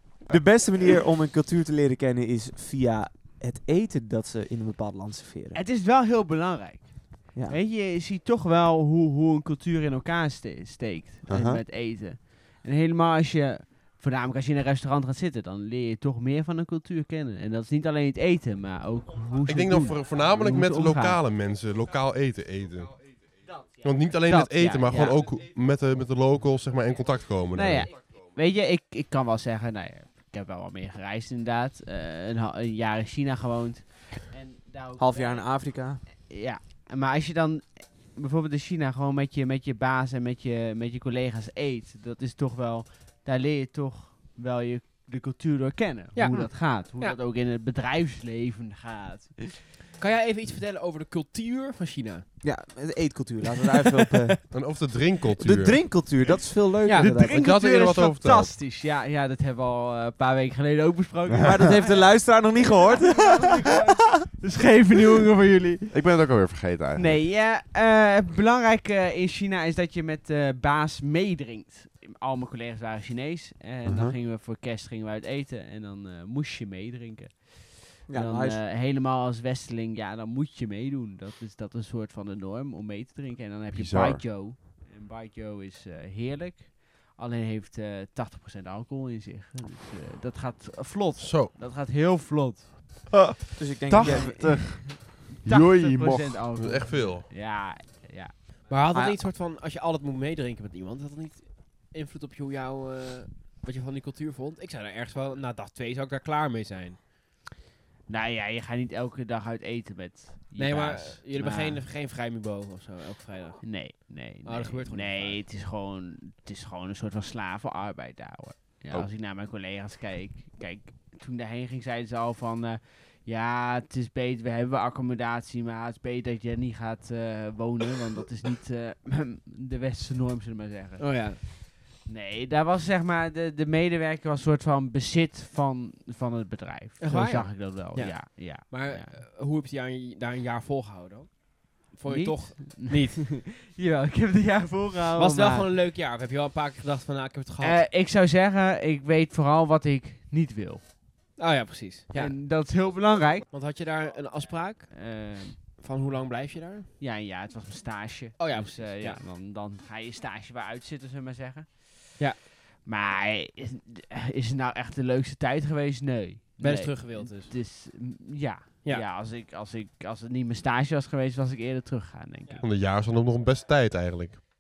De beste manier om een cultuur te leren kennen is via het eten dat ze in een bepaald land serveren. Het is wel heel belangrijk. Ja. Weet je, je ziet toch wel hoe, hoe een cultuur in elkaar ste- steekt met- Aha. met eten. En helemaal als je, voornamelijk als je in een restaurant gaat zitten, dan leer je toch meer van een cultuur kennen. En dat is niet alleen het eten, maar ook hoe ze Ik denk het dan doen. voor- voornamelijk Hoe met ze omgaan. lokale mensen, lokaal eten eten. Want niet alleen Dat, het eten, ja, maar ja. gewoon ook met de, met de locals zeg maar, in contact komen. Nou dan. ja, weet je, ik, ik kan wel zeggen, nou ja, ik heb wel wat meer gereisd inderdaad. Eh, een, ha- een jaar in China gewoond. En daar ook Half jaar in Afrika. Ja, maar als je dan bijvoorbeeld in China gewoon met je, met je baas en met je, met je collega's eet, dat is toch wel, daar leer je toch wel je, de cultuur door kennen. Ja. Hoe dat gaat, hoe Ja. dat ook in het bedrijfsleven gaat. Kan jij even iets vertellen over de cultuur van China? Ja, de eetcultuur. Laten we daar even op... eh, En of de drinkcultuur. de drinkcultuur, dat is veel leuker. Ja, de inderdaad. drink- had er is wat over verteld. fantastisch. Ja, ja, dat hebben we al eh, een paar weken geleden ook besproken. Maar dat heeft de luisteraar nog niet gehoord. dus geen vernieuwingen voor jullie. Ik ben het ook alweer vergeten eigenlijk. Nee, ja, eh, belangrijk eh, in China is dat je met de baas meedrinkt. Al mijn collega's waren Chinees. En Mhm. dan gingen we voor kerst gingen we uit eten. En dan eh, moest je meedrinken. Ja, En dan, nice. eh, helemaal als westeling, ja, dan moet je meedoen. Dat is, dat is een soort van de norm om mee te drinken. En dan heb je Bizar. Baijiu. En Baijiu is eh, heerlijk. Alleen heeft eh 80% alcohol in zich. Dus, eh, dat gaat vlot. Zo. Dat gaat heel vlot. Dus ik denk... dat jij- 80. 80% Joi, mocht. Dat alcohol. is echt veel. Ja, ja. Maar had het Ah, ja. niet soort van, als je altijd moet meedrinken met iemand, had het niet invloed op jou, jouw, eh, wat je van die cultuur vond? Ik zou daar ergens wel, na dag twee zou ik daar klaar mee zijn. Nou ja, je gaat niet elke dag uit eten met je nee, maar baas. jullie hebben Maar- geen, geen vrijmibo of zo, elke vrijdag. Nee, nee, nee. dat gebeurt gewoon niet Nee, vaak. het is gewoon, het is gewoon een soort van slavenarbeid daar hoor. Ja, Oh. Als ik naar mijn collega's kijk, kijk, toen ik daarheen ging, zeiden ze al van... eh, ja, het is beter, we hebben accommodatie, maar het is beter dat je er niet gaat eh, wonen, want dat is niet eh, de westerse norm, zullen we maar zeggen. Oh ja. Nee, daar was zeg maar, de, de medewerker was een soort van bezit van, van het bedrijf. Echt Zo waar, ja? zag ik dat wel, Ja. ja. ja, Maar Ja. eh, hoe heb je daar een, daar een jaar volgehouden dan? Vond je Niet? toch niet? Jawel, ik heb het jaar volgehouden. Was het wel maar- gewoon een leuk jaar? Of heb je wel een paar keer gedacht van, nou, ik heb het gehad? Eh, ik zou zeggen, ik weet vooral wat ik niet wil. oh ja, precies. Ja. En dat is heel belangrijk. Want had je daar een afspraak Eh, van hoe lang blijf je daar? ja, ja, het was mijn stage. Oh ja, dus, eh, precies, ja, ja. Dan, dan ga je stage weer uitzitten, zullen we maar zeggen. Ja. Maar is, is het nou echt de leukste tijd geweest? Nee. Ben je Nee. terug gewild dus? Dus mm, ja, Ja. ja. als, ik, als, ik, als het niet mijn stage was geweest, was ik eerder teruggegaan, denk ik. Want een jaar is dan ook nog een beste tijd eigenlijk.